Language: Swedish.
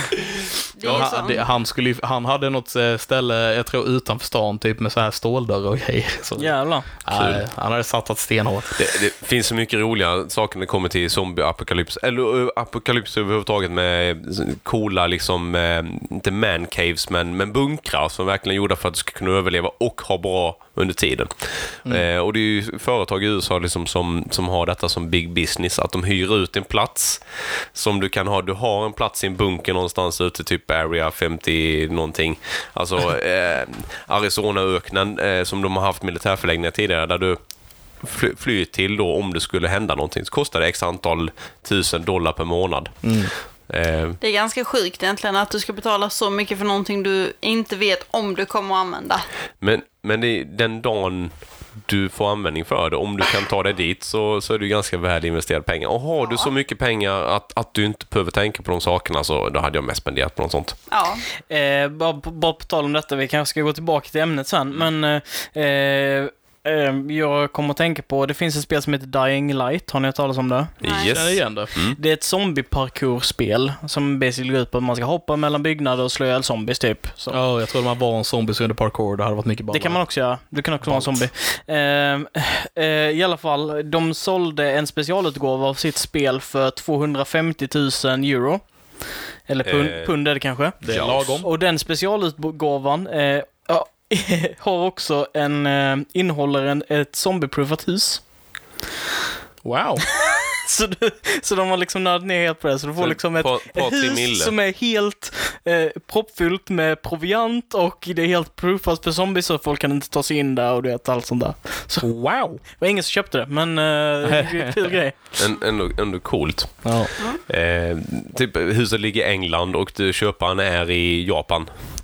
Det är han, sånt. det, han, skulle, ju- han hade något eh, ställe, jag tror utanför stan, typ med så här ståldörrar och grejer. Så, Jävlar. Nej, han hade satsat stenhårt. Det, det finns så mycket roliga saker när det kommer till zombieapokalyps. Eller eh, apokalyps överhuvudtaget med coola, liksom, eh, inte man caves, men, men bunkrar som verkligen är gjorda för att du ska kunna överleva och ha bra under tiden. Eh, och Det är ju företag i USA liksom som, som har detta som big business, att de hyr ut en plats som du kan ha. Du har en plats i en bunker någonstans ute, typ Area 50 någonting. Alltså eh, Arizonaöknen eh, som de har haft militärförläggningar tidigare, där du fly, fly till då om det skulle hända någonting. Så kostar det x antal tusen dollar per månad. Eh, Det är ganska sjukt egentligen att du ska betala så mycket för någonting du inte vet om du kommer att använda. men men det, den dagen du får användning för det. Om du kan ta dig dit så, så är det ju ganska väl investerade pengar. Och har du så mycket pengar att, att du inte behöver tänka på de sakerna så då hade jag mest spenderat på något sånt. Ja. Eh, bara, på- bara på tal om detta, vi kanske ska gå tillbaka till ämnet sen, men eh, eh, eh, jag kommer att tänka på, det finns ett spel som heter Dying Light, har ni hört talas om det? Nej. Känner Yes. igen det. Det är ett zombie-parkour-spel som basically går ut på att man ska hoppa mellan byggnader och slå ihjäl zombies typ. Så. Ja, jag trodde man var en zombie som gjorde parkour. Det hade varit mycket ballare. Det kan man också göra. Du kan också vara en zombie. Eh, eh, I alla fall, de sålde en specialutgåva av sitt spel för 250 000 euro. Eller pund, Eh, pund är det kanske. Det är Ja. lagom. Och den specialutgåvan eh, ja, har också en, eh, innehåller en, ett zombieproofat hus. Wow. Så, du, så de har liksom nördat ner helt på det. Så du får Så liksom ett, par- par, ett tre hus mille. som är helt eh, proppfyllt med proviant och det är helt proofat för zombies så folk kan inte ta sig in där och du vet allt sånt där. Wow. Det var ingen som köpte det, men eh, kul grej. Än- Ändå, ändå coolt. Ja. Eh, typ huset ligger i England och du, köparen är i Japan.